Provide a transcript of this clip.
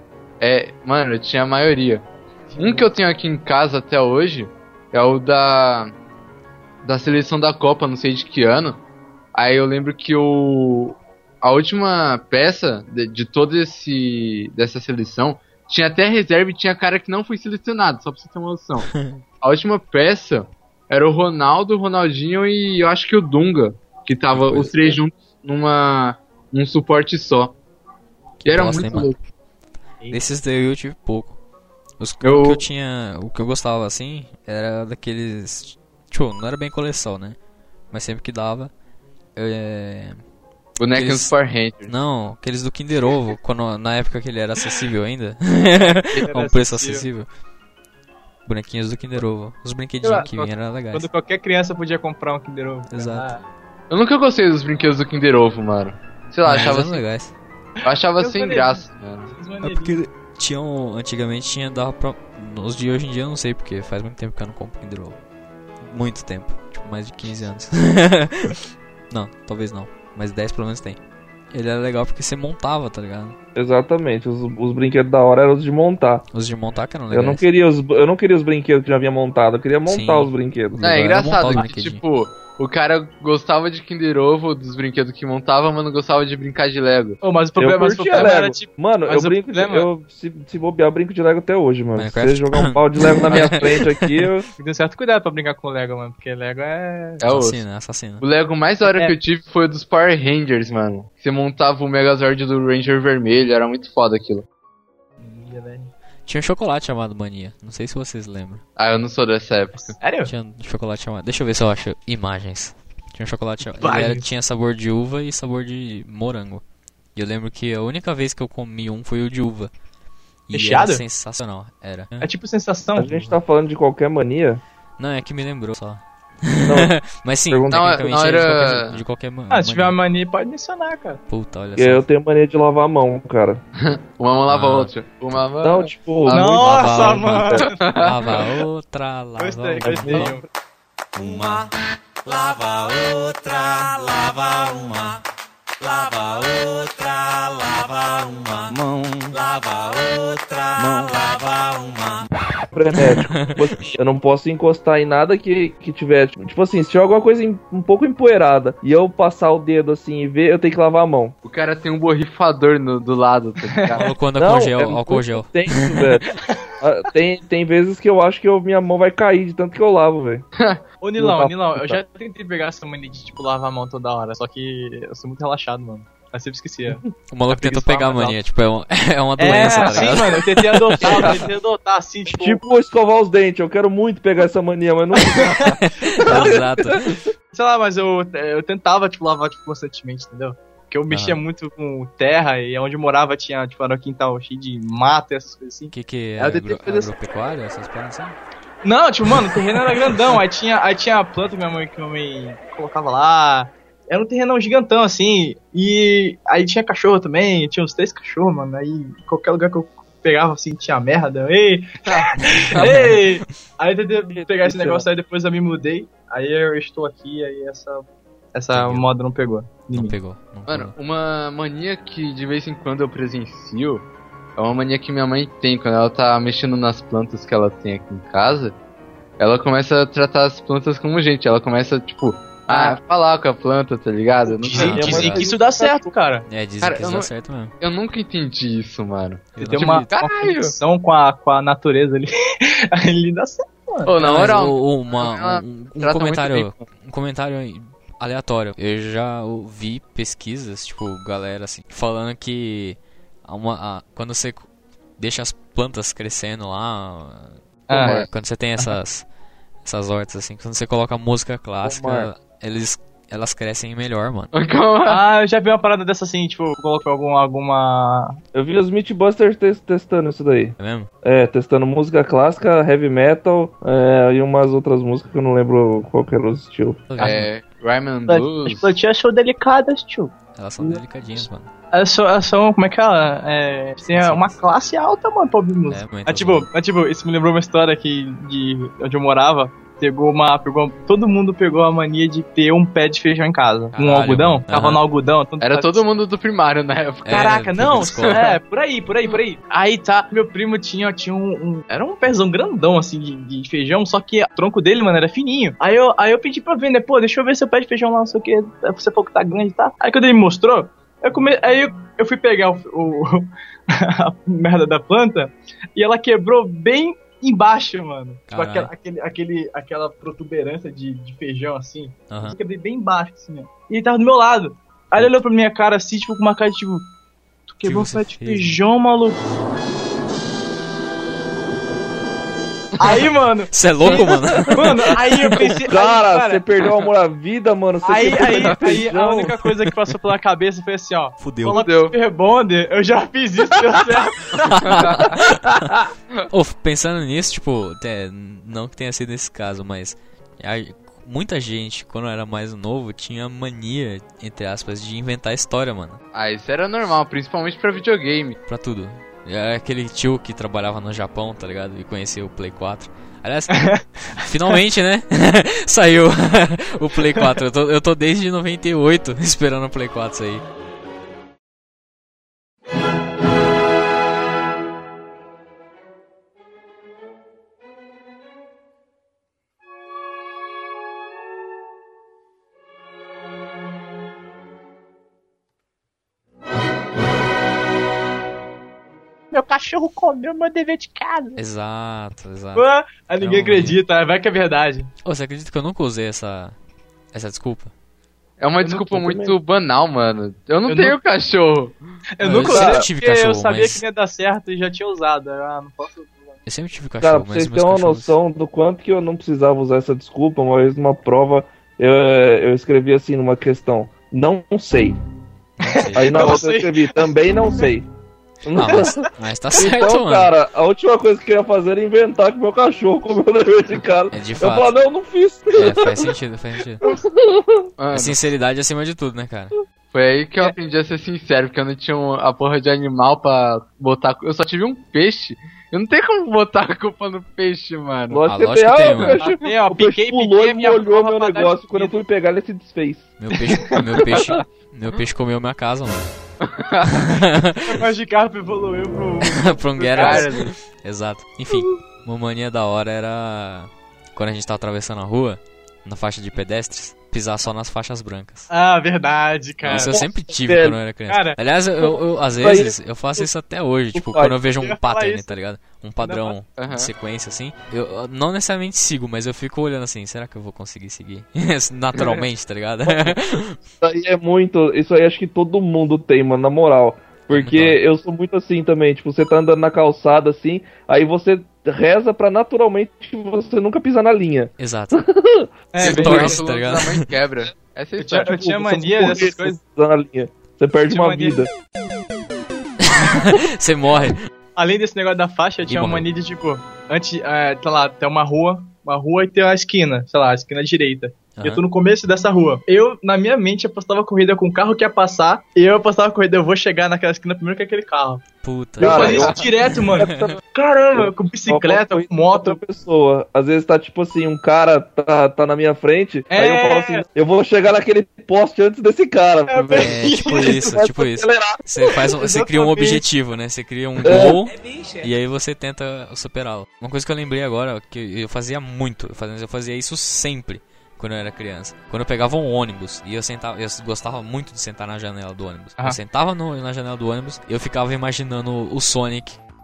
É, mano, eu tinha a maioria. Um que eu tenho aqui em casa até hoje é o da. Da seleção da Copa, não sei de que ano. Aí eu lembro que o. A última peça de, de todo esse. dessa seleção tinha até reserva e tinha cara que não foi selecionado, só pra você ter uma noção. a última peça era o Ronaldo, o Ronaldinho e eu acho que o Dunga, que tava Que coisa, os três juntos numa. num suporte só. E era bosta, hein, muito mano? louco. Desses daí eu tive pouco. Os eu... O que eu tinha. O que eu gostava assim era daqueles. Tipo, não era bem coleção, né? Mas sempre que dava. Eu, é... Bonequinhos Aqueles- Power Rangers. Não, aqueles do Kinder Ovo, quando, na época que ele era acessível ainda. a um Era preço acessível. acessível. Bonequinhos do Kinder Ovo. Os brinquedinhos que quando- vinham eram É. legais. Quando qualquer criança podia comprar um Kinder Ovo. né? Exato. Ah, Eu nunca gostei dos brinquedos do Kinder Ovo, mano. Sei lá, Mas achava, eram legais. eu achava Eu sem falei- né? graça, mano. os É maneirinhos. porque tinha um, antigamente tinha dava pra. Nos de hoje em dia eu não sei porque, faz muito tempo que eu não compro Kinder Ovo. Muito tempo, tipo mais de 15 anos. não, talvez não, mas 10 pelo menos tem. Ele era legal porque você montava, tá ligado? Exatamente, os, os brinquedos da hora eram os de montar. Os de montar que eram Eu legais. não, queria os, eu não queria os brinquedos que já vinha montado, eu queria montar Sim. os brinquedos. Não, é Era montar os engraçado que, brinquedinhos. tipo, o cara gostava de Kinder Ovo, dos brinquedos que montava, mas não gostava de brincar de Lego. Ô, mas o problema, mas eu o curtia problema Lego. era tipo. Mano, mas eu o brinco de, problema- eu, se, se bobear, eu brinco de Lego até hoje, mano. Minecraft. Se você jogar um pau de Lego na minha frente aqui, eu... Tem que ter certo cuidado pra brincar com o Lego, mano. Porque Lego é. É osso. assassina, assassina. O Lego mais da hora É. que eu tive foi o dos Power Rangers, mano. Você montava o Megazord do Ranger Vermelho, era muito foda aquilo. Tinha um chocolate chamado Mania, não sei se vocês lembram. Ah, eu não sou dessa época. Sério? Tinha um chocolate chamado. Deixa eu ver se eu acho imagens. Tinha um chocolate chamado. Ele Imagens. era- tinha sabor de uva e sabor de morango. E eu lembro que a única vez que eu comi um foi o de uva. E Recheado? era sensacional, era. É tipo sensação. a gente tá falando de qualquer mania. Não, é que me lembrou só. Não, Mas sim, Pergunta- Não, tecnicamente não era de era- qualquer, de qualquer ma- Ah, se tiver uma maneira. mania, pode mencionar, cara. Puta, olha só. eu tenho mania de lavar a mão, cara. Uma mão lava a Ah. outra. Uma mão. Não, tipo, Ah, muito- né? Nossa, muito mano! Lava outra, lava Gostei, outra. gostei. Uma, lava outra, lava uma, lava outra, lava uma mão, lava outra, lava uma. frenético. Tipo assim, eu não posso encostar em nada que, que tiver. Tipo, tipo assim, se tiver alguma coisa em- um pouco empoeirada e eu passar o dedo assim e ver, eu tenho que lavar a mão. O cara tem um borrifador no- do lado, tá ligado? colocando Não, álcool gel, é muito álcool gel. tenso, velho. Ah, tem, tem vezes que eu acho que eu- minha mão vai cair de tanto que eu lavo, velho. Ô, Nilão, Nilão, eu já tentei pegar essa mania de, tipo, lavar a mão toda hora, só que eu sou muito relaxado, mano. Aí sempre esquecia. O maluco tentou preguiça pegar a fala mais mania, tipo, é, um, é uma É, doença, tá assim, ligado? mano, eu tentei adotar, eu tentei adotar, assim, tipo... Tipo, escovar os dentes. Eu quero muito pegar essa mania, mas não. Exato. Sei lá, mas eu, eu tentava, tipo, lavar, tipo, constantemente, entendeu? Porque eu mexia muito com terra e onde eu morava tinha, tipo, era um quintal cheio de mato e essas coisas assim. O que que é? Eu tentei Agro, fazer essa- agropecuária? Essas paradas assim? Não, tipo, mano, o terreno era grandão, aí tinha, aí tinha a planta que minha mãe, que minha mãe colocava lá. Era um terrenão gigantão, assim, e aí tinha cachorro também, tinha uns três cachorros, mano, aí em qualquer lugar que eu pegava, assim, tinha merda, ei, ei, aí eu tentei pegar esse negócio, aí depois eu me mudei, aí eu estou aqui, aí essa, essa Entendeu. moda não pegou. em Não mim. pegou. Não Mano, uma mania que de vez em quando eu presencio é uma mania que minha mãe tem quando ela tá mexendo nas plantas que ela tem aqui em casa. Ela começa a tratar as plantas como gente, ela começa, tipo, a falar com a planta, tá ligado? Eu Dizem, Ah, nunca, mas dizem aí que isso dá certo, cara. É, dizem Cara, que eu isso não- dá certo mesmo. eu nunca entendi isso, mano. Eu Você não tem uma, acredito. uma Caralho. conexão com a, com a natureza ali. ali dá certo. Ou na Mas hora o- o- uma- ela um, um trata muito comentário, um comentário aleatório. Eu já ouvi pesquisas, tipo, galera assim, falando que a uma- a- quando você deixa as plantas crescendo lá, Ah, é. quando você tem essas essas hortas assim, quando você coloca música clássica, Omar. eles elas crescem melhor, mano. é. assim? Ah, eu já vi uma parada dessa assim, tipo, coloquei algum, alguma. Eu vi os Meatbusters tes- testando isso daí. É mesmo? É, testando música clássica, heavy metal é, e umas outras músicas que eu não lembro qual que era o estilo. é, Ryman Blues. plantinhas são delicadas, tio. Elas são delicadinhas, mano. Elas são, elas são- como é que ela? É, tem Sim, uma sim. classe alta, mano, pra ouvir música. É, muito É, Ah, tipo, bom. é, tipo, isso me lembrou uma história que de onde eu morava. Pegou uma. Pegou, todo mundo pegou a mania de ter um pé de feijão em casa. Caralho, um algodão. mano. Tava Aham. no algodão. tanto Era faz- todo mundo do primário na época. É, Caraca, tudo não, escola. é, por aí, por aí, por aí. Aí tá, meu primo tinha, tinha um, um- Era um pezão grandão, assim, de, de feijão, só que o tronco dele, mano, era fininho. Aí eu, aí eu pedi pra ver, né? Pô, deixa eu ver seu pé de feijão lá, não sei o que. Você falou que tá grande, tá? Aí quando ele me mostrou, eu come... aí eu, eu fui pegar o, o- a merda da planta e ela quebrou bem embaixo, mano. Tipo, Caralho. aquela, aquele, aquele, aquela protuberância de, de feijão, assim. Aham. Eu quebrei bem embaixo, assim, ó. E ele tava do meu lado. Aí ele olhou pra minha cara assim, tipo, com uma cara de tipo. Tu quebrou o você pé de fez, né?" feijão, maluco. Aí, mano. Você é louco, mano? Mano, aí eu pensei. aí, Cara, você perdeu o amor à vida, mano. Você Aí, perdeu aí, o aí, a feijão. única coisa que passou pela cabeça foi assim, ó. Fudeu. Toma Fudeu. Super Bonder, eu já fiz isso, deu certo. Ô, pensando nisso, tipo, até, não que tenha sido esse caso, mas a- muita gente, quando era mais novo, tinha mania, entre aspas, de inventar história, mano. Ah, isso era normal, principalmente pra videogame. Pra tudo. Era aquele tio que trabalhava no Japão, tá ligado? E conhecia o Play 4. Aliás, finalmente, né? Saiu o Play 4. Eu tô, eu tô desde 98 esperando o Play 4 sair. Meu cachorro comeu meu dever de casa. Exato, exato. Pô, Aí ninguém Não, acredita, vai que é verdade. Ô, você acredita que eu nunca usei essa, essa desculpa? É uma desculpa eu muito também. banal, mano. Eu não Eu tenho cachorro. Eu Ah, nunca eu sempre usei tive porque eu cachorro, sabia mas- que ia dar certo e já tinha usado. Ah, não posso. Eu sempre tive cachorro, Cara, pra mas vocês meus terem uma cachorros... noção do quanto que eu não precisava usar essa desculpa, uma vez numa prova eu, eu escrevi assim numa questão, não sei. Aí na Não outra sei. eu escrevi, também não sei. Ah, mas, mas tá certo, então, mano. cara, a última coisa que eu ia fazer era inventar que meu cachorro comeu o dever de casa. É, de eu fato. falar, não, não fiz. É, faz sentido, faz sentido. Mano, É sinceridade acima de tudo, né, cara? foi aí que eu aprendi a ser sincero, porque eu não tinha um- a porra de animal pra botar. Eu só tive um peixe. Eu não tenho como botar a culpa no peixe, mano. Lógico Ah, lógico que tem, o mano. cachorro- Até, ó, o peixe piquei, pulou piquei e a minha molhou prova meu pra dar negócio. Quando eu comida. fui pegar, ele se desfez. Meu peixe, meu peixe, meu peixe comeu minha casa, mano. Mas de carro evoluiu pro. Pra um Cara, Geralt. Exato. Enfim, uma mania da hora era quando a gente tava atravessando a rua, na faixa de pedestres, pisar só nas faixas brancas. Ah, verdade, cara. isso eu sempre tive velho. quando eu era criança. Cara, Aliás, eu, eu- às isso aí- vezes eu faço isso até hoje, tipo, pai, quando eu vejo eu um ia falar pattern, isso. tá ligado? Um padrão Aham. de sequência, assim. Eu eu não necessariamente sigo, mas eu fico olhando assim, será que eu vou conseguir seguir? Naturalmente, tá ligado? Isso aí é muito. Isso aí acho que todo mundo tem, mano, na moral. Porque Muito eu sou muito assim também. Tipo, você tá andando na calçada assim, aí você reza pra naturalmente você nunca pisar na linha. Exato. é, Você Você torce, pega o tá ligado? lance da mãe quebra. Essa é a Eu tinha, história. eu tinha Tipo, mania você dessas morrer coisas. se pisar na linha. Você perde tinha uma mania- vida. Você morre. Além desse negócio da faixa, eu tinha uma morreu. mania de tipo, antes, é, sei lá, tem uma rua, uma rua e tem uma esquina, sei lá, a esquina direita. E eu Aham. tô no começo dessa rua. Eu, na minha mente, apostava a corrida com o carro que ia passar, e eu apostava a corrida, eu vou chegar naquela esquina primeiro que aquele carro. Puta. Eu Cara, fazia eu- isso direto, mano. Caramba, com Uma bicicleta, coisa com moto. é Outra pessoa. Às vezes tá tipo assim, um cara tá, tá na minha frente, aí eu É. falo assim, eu vou chegar naquele poste antes desse cara. É, velho. É, tipo isso, Vai tipo isso. acelerar. Você faz um, você cria um Exatamente. É. objetivo, né? Você cria um gol e aí você tenta superá-lo. Uma coisa que eu lembrei agora, que eu fazia muito, eu fazia, eu fazia isso sempre quando eu era criança. Quando eu pegava um ônibus e eu sentava, eu gostava muito de sentar na janela do ônibus. Aham. Eu sentava no- na janela do ônibus, eu ficava imaginando o Sonic